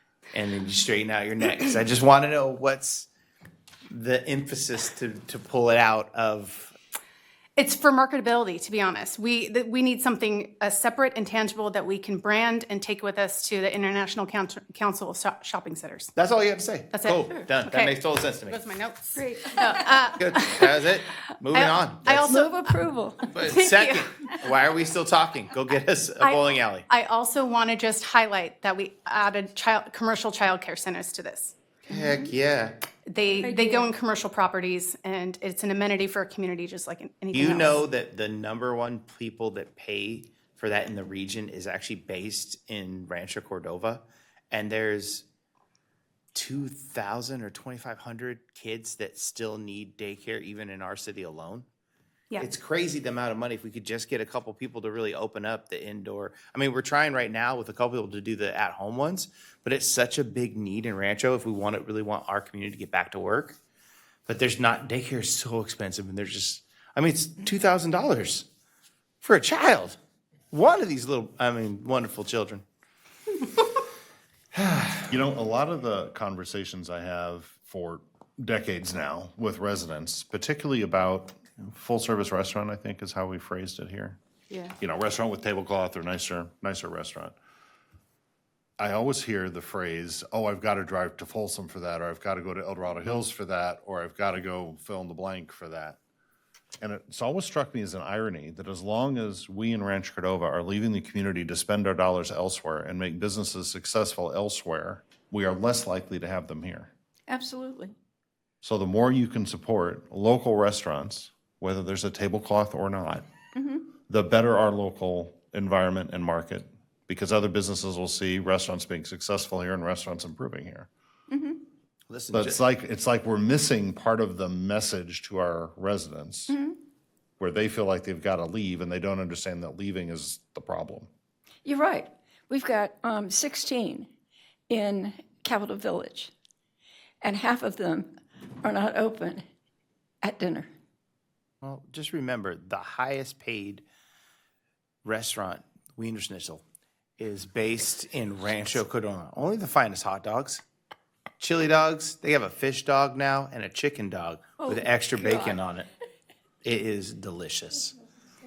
and then you straighten out your neck. 'Cause I just want to know what's the emphasis to to pull it out of. It's for marketability, to be honest. We, th- we need something uh, separate and tangible that we can brand and take with us to the International Count- Council of Shop- Shopping Centers. That's all you have to say. That's it. cool. Sure. Done. Okay. That makes total sense to me. Those are my notes. Great. Good. That was it. Moving on. I That's- also. Move approval. but second, why are we still talking? Go get us a bowling alley. I also want to just highlight that we added child, commercial childcare centers to this. Heck yeah. They, they go in commercial properties, and it's an amenity for a community, just like anything else. You know that the number one people that pay for that in the region is actually based in Rancho Cordova, and there's two thousand or twenty five hundred kids that still need daycare, even in our city alone. Yeah. It's crazy the amount of money. If we could just get a couple people to really open up the indoor, I mean, we're trying right now with a couple people to do the at home ones, but it's such a big need in Rancho if we want it, really want our community to get back to work. But there's not daycare is so expensive, and there's just, I mean, it's two thousand dollars for a child. One of these little, I mean, wonderful children. You know, a lot of the conversations I have for decades now with residents, particularly about full service restaurant, I think is how we phrased it here. Yeah. You know, restaurant with tablecloth or nicer, nicer restaurant. I always hear the phrase, oh, I've got to drive to Folsom for that, or I've got to go to El Dorado Hills for that, or I've got to go fill in the blank for that. And it's always struck me as an irony that as long as we in Rancho Cordova are leaving the community to spend our dollars elsewhere and make businesses successful elsewhere, we are less likely to have them here. Absolutely. So the more you can support local restaurants, whether there's a tablecloth or not, the better our local environment and market, because other businesses will see restaurants being successful here and restaurants improving here. Listen, But ju- it's like, it's like we're missing part of the message to our residents, where they feel like they've got to leave and they don't understand that leaving is the problem. You're right. We've got um, 16 in Capitol Village, and half of them are not open at dinner. Well, just remember the highest paid restaurant, Wiener Schnitzel, is based in Rancho Cordova. Only the finest hot dogs, chili dogs. They have a fish dog now and a chicken dog with extra bacon on it. It is delicious.